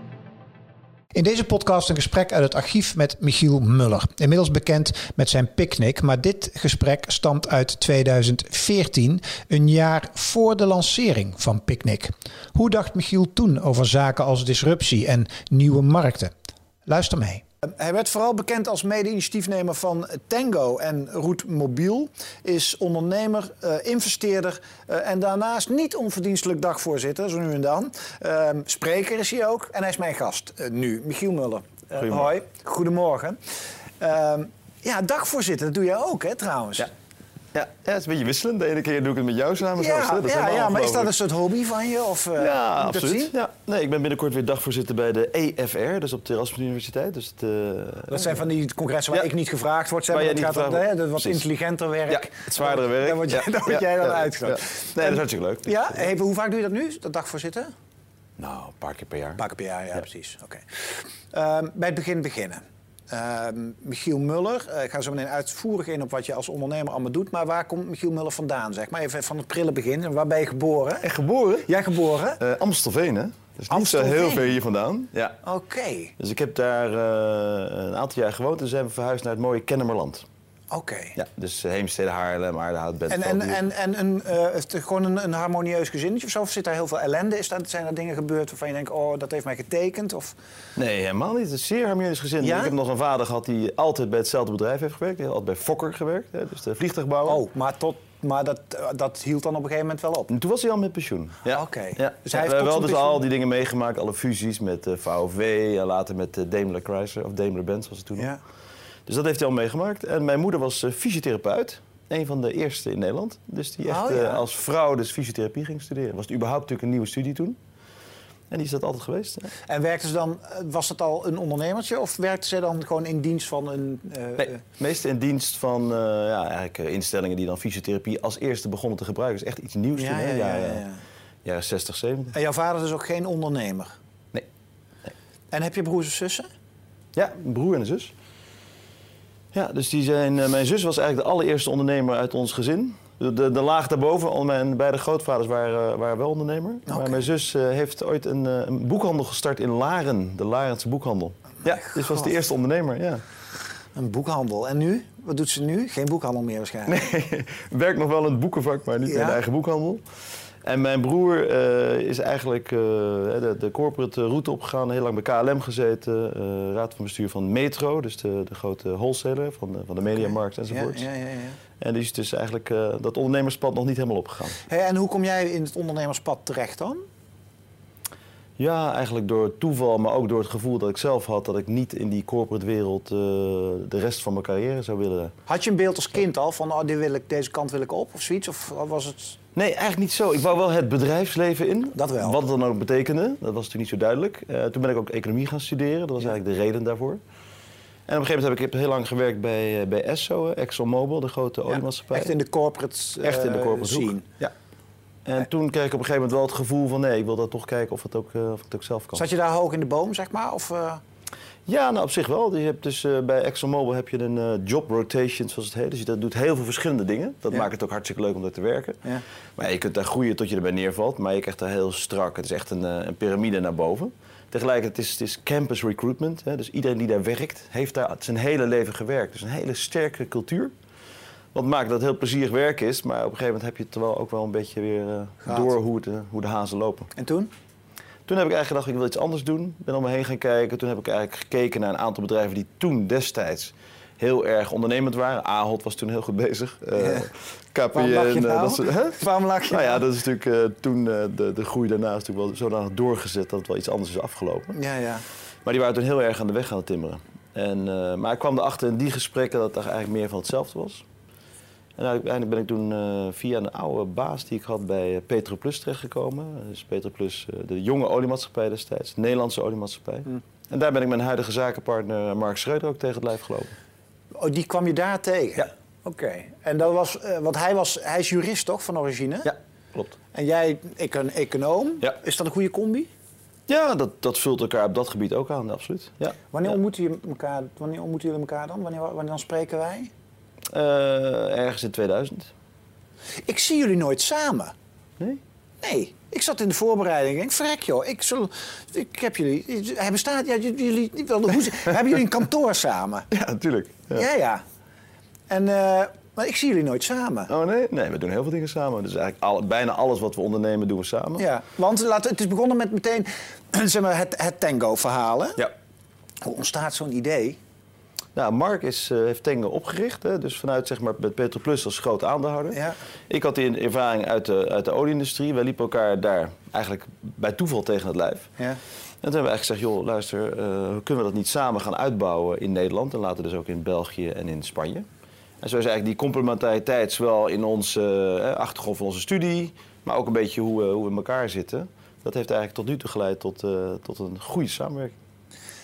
In deze podcast een gesprek uit het archief met Michiel Muller. Inmiddels bekend met zijn picknick, maar dit gesprek stamt uit 2014, een jaar voor de lancering van Picnic. Hoe dacht Michiel toen over zaken als disruptie en nieuwe markten? Luister mee. Hij werd vooral bekend als mede-initiatiefnemer van Tango en Route Mobiel. Is ondernemer, uh, investeerder uh, en daarnaast niet onverdienstelijk dagvoorzitter, zo nu en dan. Uh, spreker is hij ook en hij is mijn gast nu, Michiel Muller. hoi, goedemorgen. Ehm, ja, dagvoorzitter, dat doe jij ook hè trouwens? Ja. Ja, ja, het is een beetje wisselend. De ene keer doe ik het met jou samen. Ja, dat ja, ja maar is dat een soort hobby van je? Of, uh, ja, absoluut. Ja. Nee, ik ben binnenkort weer dagvoorzitter bij de EFR, dus op de Erasmus Universiteit. Dus het, uh, dat zijn van die congressen waar ja. ik niet gevraagd word. Zeg, maar het gaat om het wat intelligenter werk. Ja, het zwaardere werk. Daar word, jij, word dan uitgenodigd. Nee, dat is hartstikke leuk. Ja, even, hoe vaak doe je dat nu, dat dagvoorzitter? Nou, een paar keer per jaar. Een paar keer per jaar, ja, precies. Oké. Okay. Uh, bij het begin beginnen. Uh, Michiel Muller, uh, ik ga zo meteen uitvoerig in op wat je als ondernemer allemaal doet. Maar waar komt Michiel Muller vandaan, zeg maar? Even van het prille begin. Waar ben je geboren? En geboren? Jij geboren? Uh, Amstelveen, hè? Dus niet zo heel ver hier vandaan. Ja. Oké. Dus ik heb daar een aantal jaar gewoond en zijn we verhuisd naar het mooie Kennemerland. Oké. Okay. Ja, dus Heemstede, Haarlem, Aardehout, En, en, en, en een, uh, gewoon een, een, harmonieus gezinnetje of zo? Of zit daar heel veel ellende? Is dat, zijn er dingen gebeurd waarvan je denkt, oh, dat heeft mij getekend? Of? Nee, helemaal niet. Het is een zeer harmonieus gezin. Ja? Ik heb nog een vader gehad die altijd bij hetzelfde bedrijf heeft gewerkt. Die heeft altijd bij Fokker gewerkt, hè, dus de vliegtuigbouwer. Oh, maar tot maar dat, dat hield dan op een gegeven moment wel op. En toen was hij al met pensioen. Ja. Oké. Okay. Ja. Dus hij heeft we hebben wel dus al die dingen meegemaakt, alle fusies met VOV, en later met Daimler Chrysler, of Daimler Benz was het toen ja. nog. Dus dat heeft hij al meegemaakt. En mijn moeder was uh, fysiotherapeut. Een van de eerste in Nederland. Dus die echt oh, ja. uh, als vrouw dus fysiotherapie ging studeren. Was het überhaupt natuurlijk een nieuwe studie toen. En die is dat altijd geweest. Ja. En werkte ze dan, was het al een ondernemertje of werkte ze dan gewoon in dienst van een... Uh, nee, meest in dienst van uh, ja, eigenlijk, instellingen die dan fysiotherapie als eerste begonnen te gebruiken. Dat is echt iets nieuws ja, toen, hè? Ja, ja, ja, ja. Jaren 60, 70. En jouw vader is ook geen ondernemer? Nee. nee. En heb je broers of zussen? Ja, een broer en een zus. Ja, dus die zijn, uh, mijn zus was eigenlijk de allereerste ondernemer uit ons gezin. De, de, de laag daarboven, mijn beide grootvaders waren, waren wel ondernemer. Okay. Maar mijn zus uh, heeft ooit een, een, boekhandel gestart in Laren, de Larense boekhandel. Oh ja, dus was de eerste ondernemer, ja. Een boekhandel. En nu? Wat doet ze nu? Geen boekhandel meer waarschijnlijk. Nee, werkt nog wel in het boekenvak, maar niet Ja? in de eigen boekhandel. En mijn broer uh, is eigenlijk uh, de, de, corporate route opgegaan, heel lang bij KLM gezeten, uh, raad van bestuur van Metro, dus de, de grote wholesaler van de, van de mediamarkt enzovoort. Ja, ja, ja, ja. En die is dus eigenlijk dat ondernemerspad nog niet helemaal opgegaan. Hey, en hoe kom jij in het ondernemerspad terecht dan? Ja, eigenlijk door toeval, maar ook door het gevoel dat ik zelf had dat ik niet in die corporate wereld de rest van mijn carrière zou willen. Had je een beeld als kind al van oh, dit wil ik, deze kant wil ik op of zoiets? Of was het... Nee, eigenlijk niet zo. Ik wou wel het bedrijfsleven in. Dat wel. Wat het dan ook betekende, dat was natuurlijk niet zo duidelijk. Uh, toen ben ik ook economie gaan studeren. Dat was eigenlijk de reden daarvoor. En op een gegeven moment heb ik heel lang gewerkt bij, uh, bij Esso, ExxonMobil, de grote oliemaatschappij. Echt in de corporate uh, Echt in de corporate scene. Hoek. Ja. En toen kreeg ik op een gegeven moment wel het gevoel van... nee, ik wil dat toch kijken of, het ook, of ik het ook zelf kan. Zat je daar hoog in de boom, zeg maar? Of, Ja, nou op zich wel. Je hebt dus, uh, bij ExxonMobil heb je een uh, job rotation, zoals het heet. Dus je doet heel veel verschillende dingen. Dat Ja. maakt het ook hartstikke leuk om daar te werken. Ja. Maar je kunt daar groeien tot je erbij neervalt. Maar je krijgt daar heel strak. Het is echt een, uh, een piramide naar boven. Tegelijkertijd is het is campus recruitment. Hè. Dus iedereen die daar werkt, heeft daar zijn hele leven gewerkt. Dus een hele sterke cultuur. Wat maakt dat het heel plezierig werk is. Maar op een gegeven moment heb je het wel ook wel een beetje weer door hoe, het, hoe de hazen lopen. En toen? Toen heb ik eigenlijk gedacht, ik wil iets anders doen. Ben om me heen gaan kijken. Toen heb ik eigenlijk gekeken naar een aantal bedrijven die toen destijds heel erg ondernemend waren. Ahold was toen heel goed bezig. Uh, Ja. KPN. Eh, nou? dat soort- hè? Waarom lach je Nou ja, nou? dat is natuurlijk eh, toen eh, de, de groei daarna is natuurlijk wel zodanig doorgezet dat het wel iets anders is afgelopen. Ja, ja. Maar die waren toen heel erg aan de weg gaan timmeren. En, eh, maar ik kwam erachter in die gesprekken dat het eigenlijk meer van hetzelfde was. En uiteindelijk ben ik toen eh, via een oude baas die ik had bij eh, Petroplus terechtgekomen. Dus Petroplus, eh, de jonge oliemaatschappij destijds, de Nederlandse oliemaatschappij. Hm. En daar ben ik mijn huidige zakenpartner Mark Schreuder ook tegen het lijf gelopen. Oh, die kwam je daar tegen? Ja. Oké. En dat was, want hij, was, hij is jurist toch, van origine? Ja. Klopt. En jij, ik een econoom. Ja. Is dat een goede combi? Ja, dat, dat vult elkaar op dat gebied ook aan, absoluut. Ja. Wanneer, Ja. ontmoeten, je elkaar, wanneer ontmoeten jullie elkaar dan? Wanneer, wanneer dan spreken wij? Eh, ergens in 2000. Ik zie jullie nooit samen. Nee? Nee. Ik zat in de voorbereiding en ik verrek joh, ik, zal, ik heb jullie... Hij bestaat, ja, jullie... Wel, hoe, hebben jullie een kantoor samen? Ja, natuurlijk. Ja. Ja, ja. En, eh, maar ik zie jullie nooit samen. Oh nee? Nee, we doen heel veel dingen samen. Dus eigenlijk bijna alles wat we ondernemen doen we samen. Ja, want laten, het is begonnen met meteen zeg maar, het, het tango-verhaal. hè? Ja. Hoe ontstaat zo'n idee? Nou, Mark is, eh, heeft Tengo opgericht. Hè, dus vanuit zeg maar, met Petro Plus als groot aandeelhouder. Ja. Ik had die ervaring uit de, uit de olieindustrie. Wij liepen elkaar daar eigenlijk bij toeval tegen het lijf. Ja. En toen hebben we eigenlijk gezegd, joh, luister, eh, kunnen we dat niet samen gaan uitbouwen in Nederland en later dus ook in België en in Spanje. En zo is eigenlijk die complementariteit zowel in onze eh, achtergrond van onze studie, maar ook een beetje hoe, we- hoe we in elkaar zitten. Dat heeft eigenlijk tot nu toe geleid tot, tot een goede samenwerking.